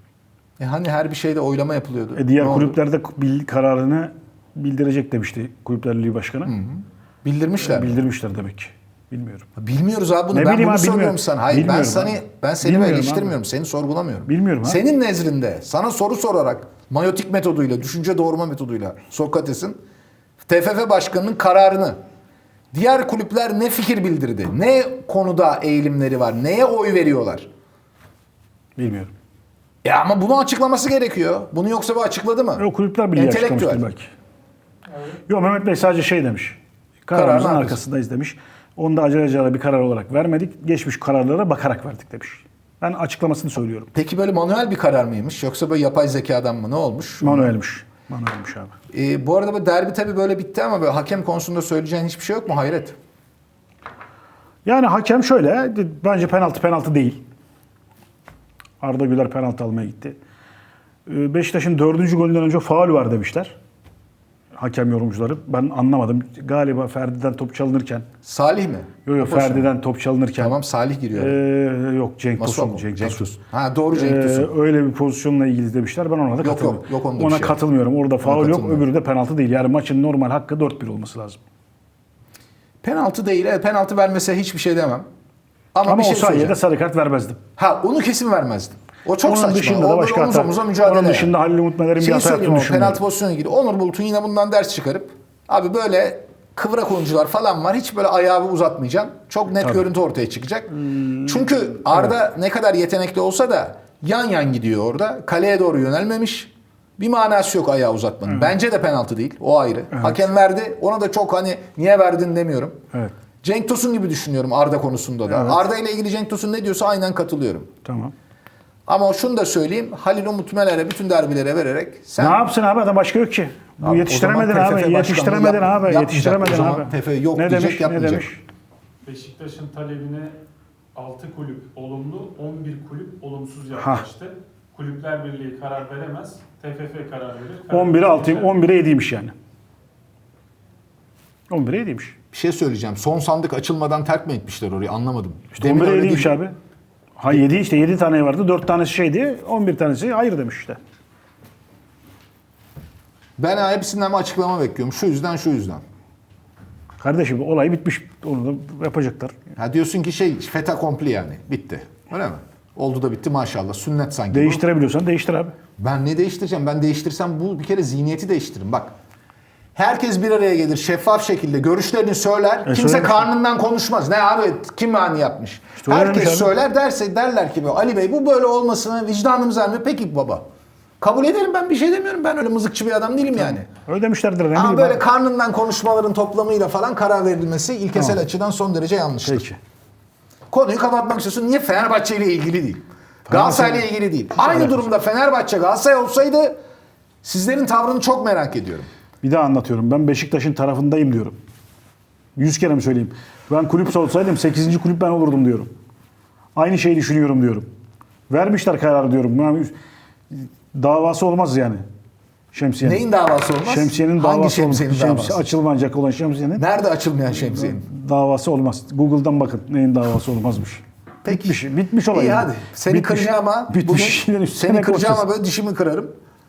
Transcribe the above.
E hani her bir şeyde oylama yapılıyordu. E diğer Ne kulüpler de kararını bildirecek demişti Kulüpler Ligi Başkanı. bildirmişler. mi? Bildirmişler demek ki. Bilmiyorum. Bilmiyoruz abi bunu. Ne ben bileyim bunu abi, soruyorum bilmiyorum. sana. Hayır ben Bilmiyorum seni abi. ben seni Bilmiyorum eleştirmiyorum. abi. Seni sorgulamıyorum. Bilmiyorum ha. Senin nezdinde sana soru sorarak mayotik metoduyla, düşünce doğurma metoduyla Sokrates'in TFF başkanının kararını Diğer kulüpler ne fikir bildirdi? Ne konuda eğilimleri var? Neye oy veriyorlar? Bilmiyorum. Ya ama bunu açıklaması gerekiyor. Bunu yoksa bu açıkladı mı? O kulüpler Entelektüel. açıklamıştır belki. Yok Mehmet Bey sadece şey demiş. Kararın Kararımızın arkası. arkasındayız demiş. Onu da aceleciyle bir karar olarak vermedik. Geçmiş kararlara bakarak verdik demiş. Ben açıklamasını söylüyorum. Peki böyle manuel bir karar mıymış? Yoksa böyle yapay zekadan mı? Ne olmuş? Manuelmiş. Manuelmiş abi. Ee, bu arada bu derbi tabii böyle bitti ama böyle hakem konusunda söyleyeceğin hiçbir şey yok mu? Hayret. Yani hakem şöyle. Bence penaltı penaltı değil. Arda Güler penaltı almaya gitti. Ee, Beşiktaş'ın dördüncü golünden önce faul var demişler. Hakem yorumcuları. Ben anlamadım. Galiba Ferdi'den top çalınırken. Salih mi? Yok yok O. Ferdi'den top çalınırken. Tamam Salih giriyor. Ee, yok Cenk Tosun. Cenk Cenk Tosun. Ha doğru Cenk Ee, Tosun. öyle bir pozisyonla ilgili demişler. Ben ona da yok, katılmıyorum. yok, onda bir Ona şey. katılmıyorum. Orada faul yok. Öbürü de penaltı değil. Yani maçın normal hakkı 4-1 olması lazım. Penaltı değil. Evet, penaltı vermese hiçbir şey demem. Ama, Ama bir o şey sayede söyleyeceğim. sarı kart vermezdim. Ha onu kesin vermezdim. O çok Onun saçma. dışında da başka omuz hata. omuza mücadele. Onun dışında Halil Umut Meler'in bir Şeyi hata söyleyeyim yaptığını düşünmüyorum. penaltı pozisyonuna ilgili. Onur Bulut'un yine bundan ders çıkarıp abi böyle kıvrak oyuncular falan var. Hiç böyle ayağı uzatmayacağım. Çok net görüntü ortaya çıkacak. Hmm, Çünkü Arda ne kadar yetenekli olsa da yan yan gidiyor orada. Kaleye doğru yönelmemiş. Bir manası yok ayağı uzatmanın. Bence de penaltı değil. O ayrı. Hakem verdi. Ona da çok hani niye verdin demiyorum. Evet. Cenk Tosun gibi düşünüyorum Arda konusunda da. Arda ile ilgili Cenk Tosun ne diyorsa aynen katılıyorum. Tamam. Ama şunu da söyleyeyim. Halil Umut Meler'e bütün derbilere vererek sen Ne yapsın abi adam başka yok ki. Bu Abi, yetiştiremedin abi. Yetiştiremedin yap- abi. yapmayacak. Yetiştiremedin O zaman abi. TFF yok ne diyecek, demiş? Ne yapmayacak. demiş? Beşiktaş'ın talebine 6 kulüp olumlu, 11 kulüp olumsuz yaklaştı. Kulüpler Birliği karar veremez, TFF karar verir. Karar 11'e 6'yım. verir. 11'e 7'ymiş yani. 11'e 7'ymiş. bir şey söyleyeceğim. Son sandık açılmadan terk mi etmişler orayı anlamadım. İşte Demin 11'e öyle 7'ymiş değil. abi. Ha 7 işte 7 tane vardı. 4 tanesi şeydi. 11 tanesi hayır demiş işte. Ben hepsinden bir açıklama bekliyorum. Şu yüzden şu yüzden. Kardeşim olay bitmiş. Onu da yapacaklar. Ha diyorsun ki şey feta kompli yani. Bitti. Öyle mi? Oldu da bitti maşallah. Sünnet sanki. Değiştirebiliyorsan değiştir abi. Ben ne değiştireceğim? Ben değiştirsem bu bir kere zihniyeti değiştiririm. Bak. Herkes bir araya gelir şeffaf şekilde görüşlerini söyler. Kimse söylemiş. karnından konuşmaz. Ne abi kim hani yapmış? İşte Herkes söyler derse derler ki Ali Bey bu böyle olmasını vicdanımız ermiyor. Peki baba. Kabul ederim ben bir şey demiyorum. Ben öyle mızıkçı bir adam değilim yani. Öyle demişlerdir. Ne Ama böyle abi. karnından konuşmaların toplamıyla falan karar verilmesi ilkesel Tamam. açıdan son derece yanlıştır. Peki. Konuyu kapatmak istiyorsun. Niye Fenerbahçe ile ilgili değil? Galatasaray ile ilgili değil. Aynı durumda Fenerbahçe Galatasaray olsaydı sizlerin tavrını çok merak ediyorum. Bir daha anlatıyorum. Ben Beşiktaş'ın tarafındayım diyorum. Yüz kere mi söyleyeyim? Ben kulüp olsaydım 8. kulüp ben olurdum diyorum. Aynı şeyi düşünüyorum diyorum. Vermişler kararı diyorum. Yani davası olmaz yani. Şemsiyenin. Neyin davası olmaz? Şemsiyenin Hangi davası şemsiyenin olmaz. davası? Şemsi, açılmayacak olan şemsiyenin Nerede açılmayan şemsiyenin? davası olmaz. Google'dan bakın neyin davası olmazmış. Peki. Bitmiş, bitmiş olay. İyi yani. hadi. Seni Bitmiş- kıracağım ama bitmiş bugün seni kıracağım ama böyle dişimi kırarım.